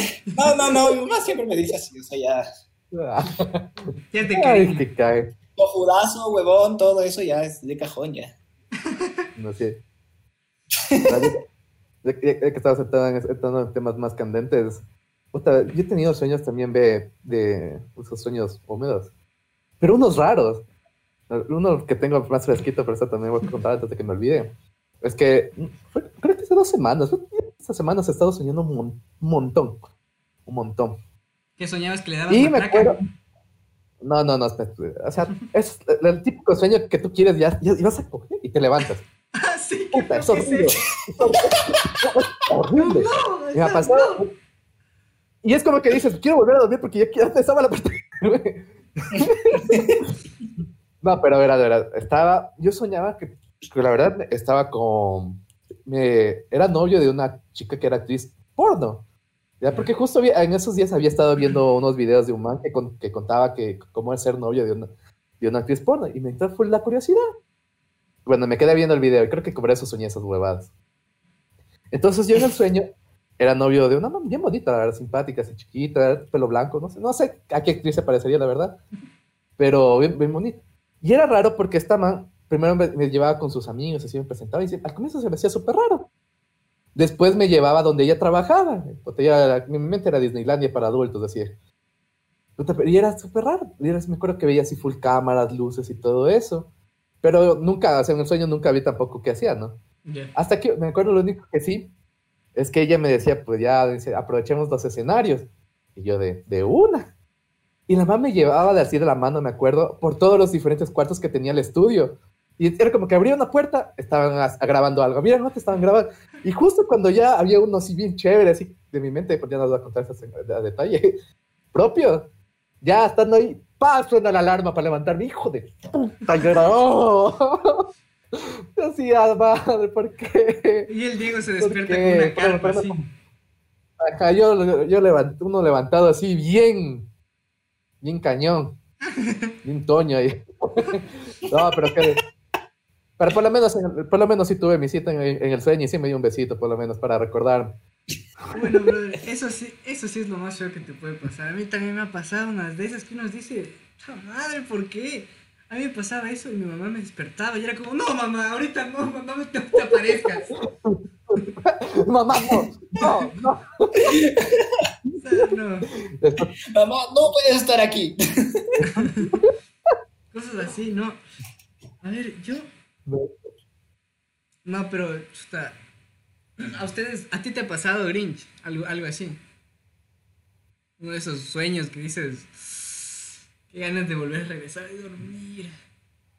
No, no, no, mi mamá siempre me dice así, o sea, ya, Ya te cae. cojudazo, huevón, todo eso ya es de cajón ya. No sé. Ya, ya que estabas entrando en, temas más candentes, puta, yo he tenido sueños también de, de esos sueños húmedos, pero unos raros. Uno que tengo más fresquito, pero eso también voy a contar antes de que me olvide. Es que fue- creo que hace dos semanas, estas semanas he estado soñando un, mon- montón, un montón. Que soñabas que le dabas Y me acuerdo. No, no, no, o sea, es el, típico sueño que tú quieres ya y vas a coger y te levantas. Sí, Puta, es horrible. horrible. No, Me ha no, pasado. no. Y es como que dices, quiero volver a dormir porque ya, ya estaba la puerta. No, pero a ver, a ver, estaba, yo soñaba que, que la verdad estaba con, me, era novio de una chica que era actriz porno. ¿ya? Porque justo había- en esos días había estado viendo unos videos de un man que, con- que contaba que cómo es ser novio de una, de una actriz porno. Y me entró fue la curiosidad. Bueno, me quedé viendo el video y creo que por eso soñé esas huevadas. Entonces yo en el sueño era novio de una man bien bonita, simpática, así chiquita, pelo blanco, no sé, no sé a qué actriz se parecería, la verdad, pero bien, bien bonita. Y era raro porque esta man primero me, me llevaba con sus amigos, así me presentaba, y al comienzo se me hacía súper raro. Después me llevaba donde ella trabajaba, porque ella, mi mente era Disneylandia para adultos, así. Y era súper raro. Y era- me acuerdo que veía así full cámaras, luces y todo eso. Pero nunca, o sea, en el sueño nunca vi tampoco qué hacía, ¿no? Hasta que me acuerdo lo único que sí es que ella me decía, pues ya, dice, aprovechemos los escenarios. Y yo de, de una. Y la mamá me llevaba de así de la mano, me acuerdo, por todos los diferentes cuartos que tenía el estudio. Y era como que abría una puerta, estaban grabando algo, mira, no te estaban grabando. Y justo cuando ya había uno así bien chévere, así de mi mente, pues ya no les voy a contar a detalle propio. Ya estando ahí, ¡pah! suena la alarma para levantarme, hijo de puta, yo era, ¡oh! Yo decía, madre, ¿por qué? Y el Diego se ¿Por despierta con una carpa así. Acá yo, yo levant- uno levantado así, bien, bien cañón, bien toño ahí. No, pero que, pero por lo menos, en- por lo menos sí tuve mi cita en, el- en el sueño y sí me dio un besito, por lo menos, para recordar. Bueno, brother, eso sí, eso sí es lo más feo que te puede pasar. A mí también me ha pasado unas de esas que uno dice, "Puta madre, ¿por qué? A mí me pasaba eso y mi mamá me despertaba y era como, no, mamá, ahorita no, mamá, no te, aparezcas. Mamá, no, no, no. O sea, no, Mamá, no puedes estar aquí. cosas así, no. A ver, yo, no, pero, chuta, a ustedes, a ti te ha pasado Grinch, algo, algo así. Uno de esos sueños que dices, qué ganas de volver a regresar y dormir.